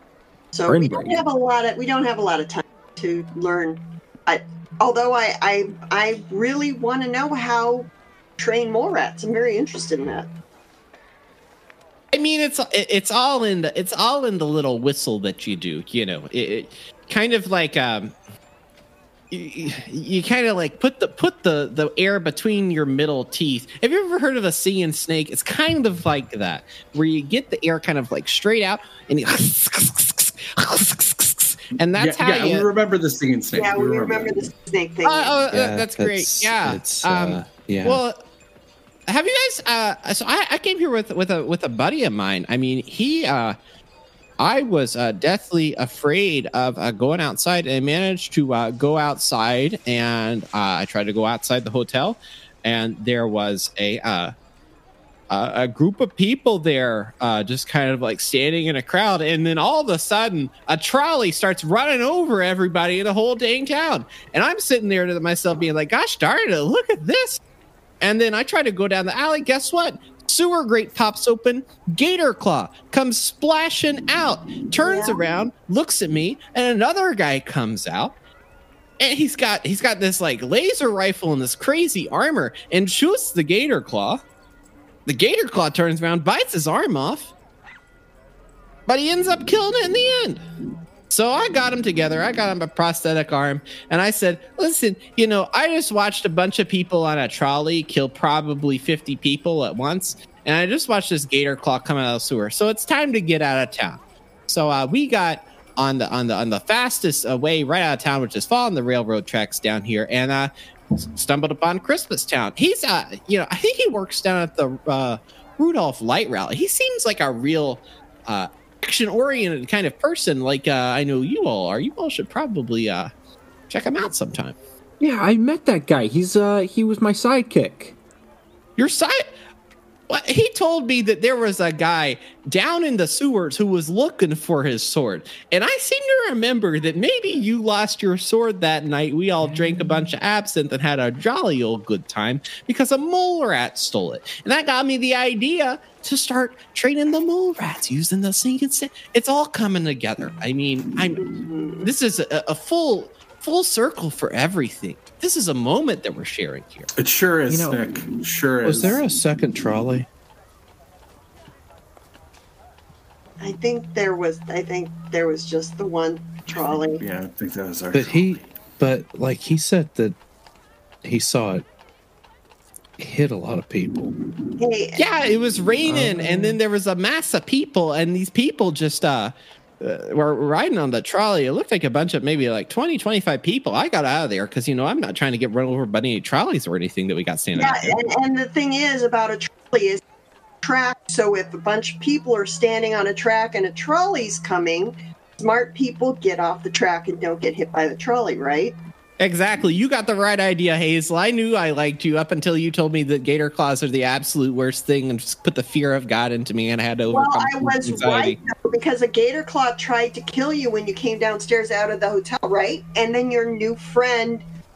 so We're we don't break. have a lot of we don't have a lot of time to learn. I, although I I, I really want to know how train more rats. I'm very interested in that. I mean, it's it's all in the it's all in the little whistle that you do. You know, it, it kind of like um, you, you kind of like put the put the the air between your middle teeth. Have you ever heard of a singing snake? It's kind of like that, where you get the air kind of like straight out and you, and that's yeah, how yeah, you. we remember the singing snake. Yeah, we remember that. the snake thing. Oh, oh, uh, Yeah, that's great. Yeah. it's, um, uh, yeah. Well, have you guys? Uh, so I, I came here with with a with a buddy of mine. I mean, he. Uh, I was uh, deathly afraid of uh, going outside, and managed to uh, go outside. And uh, I tried to go outside the hotel, and there was a uh, a, a group of people there, uh, just kind of like standing in a crowd. And then all of a sudden, a trolley starts running over everybody in the whole dang town. And I'm sitting there to myself, being like, "Gosh darn it! Look at this!" And then I try to go down the alley. Guess what? Sewer grate pops open. Gator Claw comes splashing out, turns Yeah. around, looks at me, and another guy comes out. And he's got he's got this like laser rifle and this crazy armor and shoots the Gator Claw. The Gator Claw turns around, bites his arm off, but he ends up killing it in the end. So I got him together. I got him a prosthetic arm, and I said, "Listen, you know, I just watched a bunch of people on a trolley kill probably fifty people at once, and I just watched this gator claw come out of the sewer. So it's time to get out of town." So uh, we got on the on the on the fastest uh, way right out of town, which is following the railroad tracks down here, and uh, stumbled upon Christmas Town. He's uh, you know, I think he works down at the uh, Rudolph Light Rally. He seems like a real uh, action oriented kind of person like uh, I know you all are. You all should probably uh, check him out sometime. Yeah, I met that guy. He's uh he was my sidekick. Your side. He told me that there was a guy down in the sewers who was looking for his sword, and I seem to remember that maybe you lost your sword that night. We all drank a bunch of absinthe and had a jolly old good time because a mole rat stole it, and that got me the idea to start training the mole rats using the sinking stick. It's all coming together. I mean, I'm. This is a, a full full circle for everything. This is a moment that we're sharing here. It sure is, You know- Nick. Sure is. Was there a second trolley? I think there was. I think there was just the one trolley. Yeah, I think that was our. But he, but like he said that he saw it hit a lot of people. Hey, Yeah, it was raining, and then there was a mass of people, and these people just uh, uh were riding on the trolley. It looked like a bunch of maybe like 20, 25 people. I got out of there because you know I'm not trying to get run over by any trolleys or anything that we got standing yeah, and, and the thing is about a trolley is track. So if a bunch of people are standing on a track and a trolley's coming, smart people get off the track and don't get hit by the trolley, right? Exactly, you got the right idea, Hazel. I knew I liked you up until you told me that gator claws are the absolute worst thing and just put the fear of God into me, and I had to overcome Well, I was anxiety. right though, because a gator claw tried to kill you when you came downstairs out of the hotel, right? And then your new friend